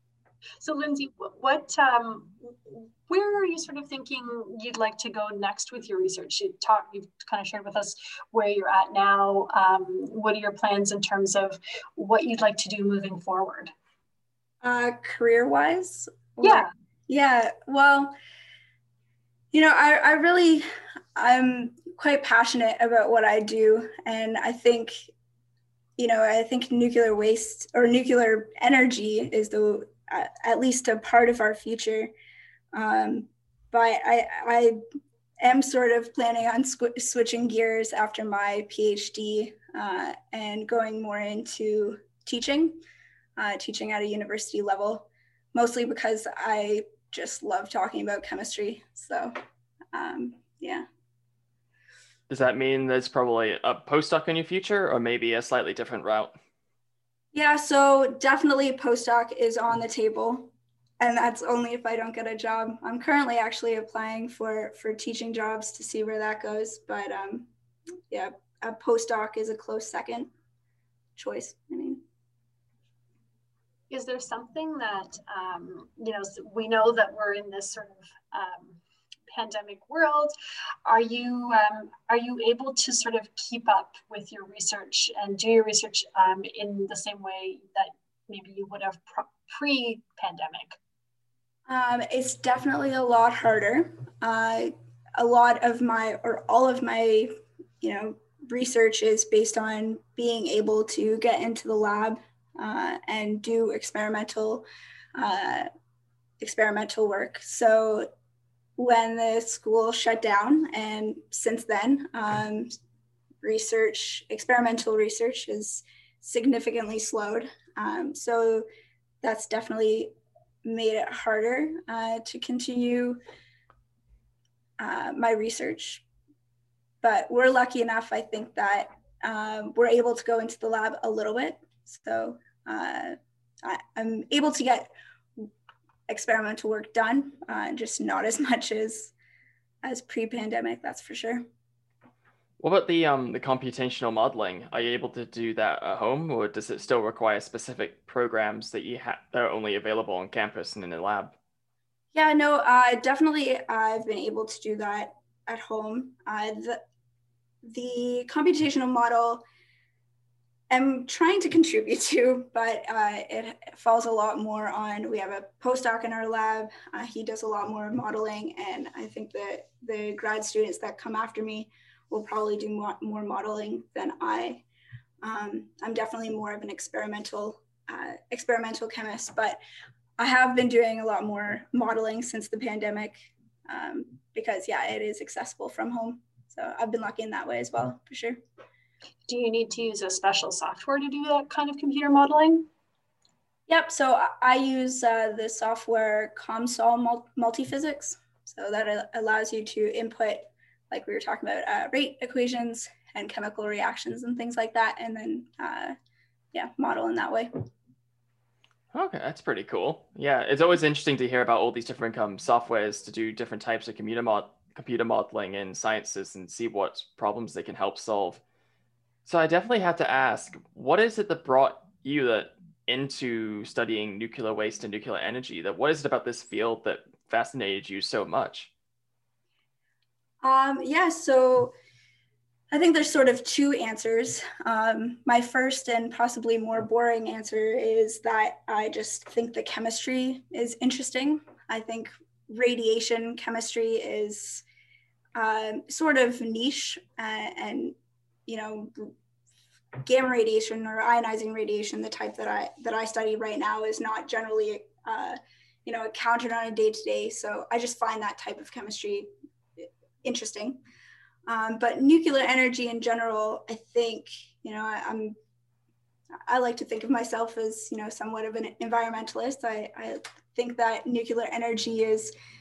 so, Lindsay, what, um, where are you sort of thinking you'd like to go next with your research? You talk, you've kind of shared with us where you're at now. Um, what are your plans in terms of what you'd like to do moving forward? uh, career wise? Yeah. Yeah. Well, you know, I, I really, I'm quite passionate about what I do. And I think, you know, I think nuclear waste or nuclear energy is the, at least a part of our future. Um, but I, I am sort of planning on sw- switching gears after my PhD uh, and going more into teaching, uh, teaching at a university level, mostly because I just love talking about chemistry. So, um, yeah. Does that mean there's probably a postdoc in your future or maybe a slightly different route? Yeah, so definitely postdoc is on the table. And that's only if I don't get a job. I'm currently actually applying for for teaching jobs to see where that goes. But um, yeah, a postdoc is a close second choice. I mean, Is there something that, um, you know, we know that we're in this sort of um, pandemic world. Are you um, are you able to sort of keep up with your research and do your research um, in the same way that maybe you would have pre-pandemic? Um, it's definitely a lot harder. Uh, a lot of my, or all of my, you know, research is based on being able to get into the lab uh, and do experimental, uh, experimental work. So when the school shut down, and since then, um, research, experimental research, is significantly slowed. Um, so that's definitely made it harder uh, to continue uh, my research. But we're lucky enough, I think, that um, we're able to go into the lab a little bit. So uh, I, am able to get experimental work done, uh, just not as much as as pre-pandemic. That's for sure. What about the um the computational modeling? Are you able to do that at home, or does it still require specific programs that you have that are only available on campus and in the lab? Yeah, no, uh, definitely. I've been able to do that at home. Uh, the the computational model I'm trying to contribute to, but uh, it falls a lot more on. We have a postdoc in our lab. Uh, he does a lot more modeling, and I think that the grad students that come after me will probably do more, more modeling than I. Um, I'm definitely more of an experimental uh, experimental chemist, but I have been doing a lot more modeling since the pandemic um, because yeah, it is accessible from home. So I've been lucky in that way as well, for sure. Do you need to use a special software to do that kind of computer modeling? Yep. So I use uh, the software COMSOL Multiphysics. So that allows you to input, like we were talking about, uh, rate equations and chemical reactions and things like that, and then uh, yeah, model in that way. Okay, that's pretty cool. Yeah, it's always interesting to hear about all these different um, softwares to do different types of computer mod computer modeling in sciences and see what problems they can help solve. So I definitely have to ask, what is it that brought you that into studying nuclear waste and nuclear energy? That what is it about this field that fascinated you so much? Um, yeah, so I think there's sort of two answers. Um, my first and possibly more boring answer is that I just think the chemistry is interesting. I think radiation chemistry is um, sort of niche uh, and, you know, gamma radiation or ionizing radiation, the type that I that I study right now, is not generally, uh, you know, encountered on a day to day. So I just find that type of chemistry interesting. Um, but nuclear energy in general, I think, you know, I, am I like to think of myself as, you know, somewhat of an environmentalist. I, I think that nuclear energy is